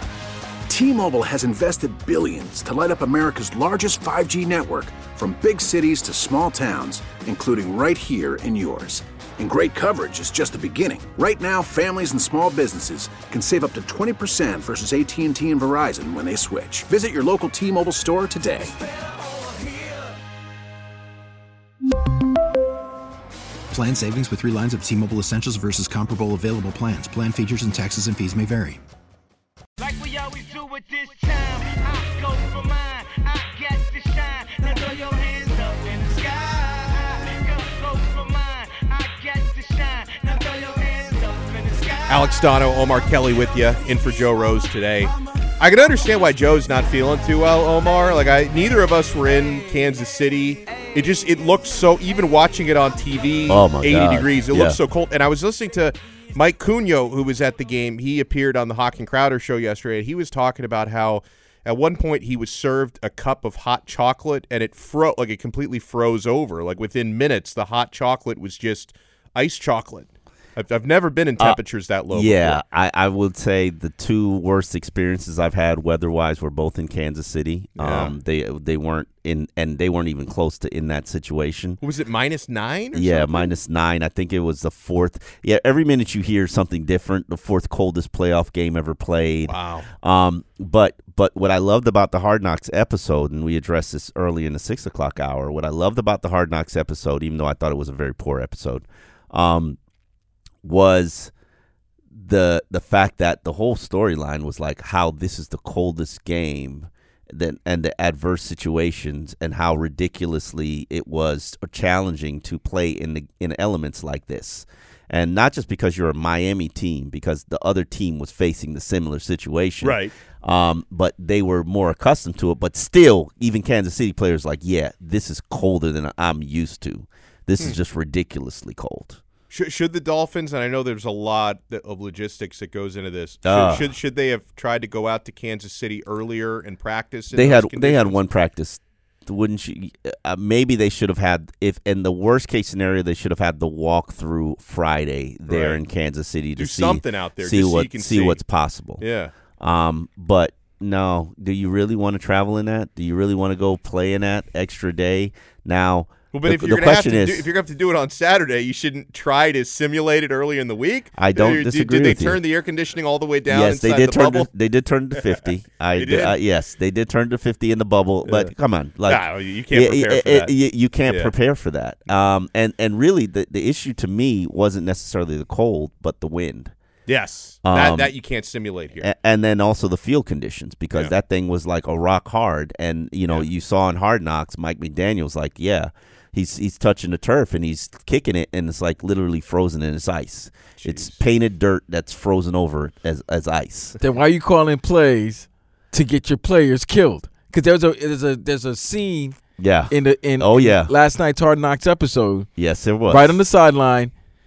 T Mobile has invested billions to light up America's largest 5G network from big cities to small towns, including right here in yours. And great coverage is just the beginning. Right now, families and small businesses can save up to 20% versus AT&T and Verizon when they switch. Visit your local T-Mobile store today. Plan savings with three lines of T Mobile Essentials versus comparable available plans. Plan features and taxes and fees may vary. Like we always do with this time, I go for mine, I get to shine. Now throw your hands up in the sky. Go for mine, I get to shine. Now throw your hands up in the sky. Alex Donno, Omar Kelly with you, in for Joe Rose today. I can understand why Joe's not feeling too well, Omar. Like I, neither of us were in Kansas City. It just it looked so. Even watching it on TV, Oh, my eighty God. degrees. It Yeah. looked so cold. And I was listening to Mike Cunyo, who was at the game. He appeared on the Hoch and Crowder show yesterday. He was talking about how at one point he was served a cup of hot chocolate and it fro like it completely froze over. Like within minutes, the hot chocolate was just ice chocolate. I've, I've never been in temperatures that low. Uh, Yeah. I, I would say the two worst experiences I've had weather-wise were both in Kansas City. Yeah. Um, they they weren't in, and they weren't even close to in that situation. Was it minus nine? Or Yeah, something? minus nine. I think it was the fourth. Yeah, every minute you hear something different. The fourth coldest playoff game ever played. Wow. Um, but but what I loved about the Hard Knocks episode, and we addressed this early in the six o'clock hour. What I loved about the Hard Knocks episode, even though I thought it was a very poor episode, um, was the the fact that the whole storyline was like how this is the coldest game then and the adverse situations and how ridiculously it was challenging to play in the in elements like this. And not just because you're a Miami team because the other team was facing the similar situation. Right. um, but they were more accustomed to it. But still even Kansas City players like yeah this is colder than I'm used to. This Hmm. is just ridiculously cold Should, should the Dolphins, and I know there's a lot of logistics that goes into this. Should, Ah. should should they have tried to go out to Kansas City earlier and practice? They had those they had one practice wouldn't you uh, maybe they should have had if in the worst case scenario they should have had the walk through friday there Right. in kansas city to Do see something out there, see so what can see, see. what's possible Yeah. um but no do you really want to travel in that do you really want to go play in that extra day now Well, but the, if you're gonna have question to is do, if you're going to have to do it on Saturday, you shouldn't try to simulate it earlier in the week. I don't Did- disagree Did they with you. turn the air conditioning all the way down yes, they did the turn to, they did turn to 50. I did? uh, yes, they did turn to 50 in the bubble, but come on, like Nah, you can't yeah, prepare for yeah, that. You, can't Yeah. prepare for that. Um and and really the the issue to me wasn't necessarily the cold, but the wind. yes, that Um, that you can't simulate here. And then also the field conditions because Yeah. that thing was like a rock hard and you know you saw in hard knocks mike mcdaniel's like yeah he's he's touching the turf and he's kicking it and it's like literally frozen in its ice. It's painted dirt that's frozen over as as ice. Then why are you calling plays to get your players killed? Because there's a there's a there's a scene yeah. in the in Oh, in yeah. last night's Hard Knocks episode. Yes it was. Right on the sideline.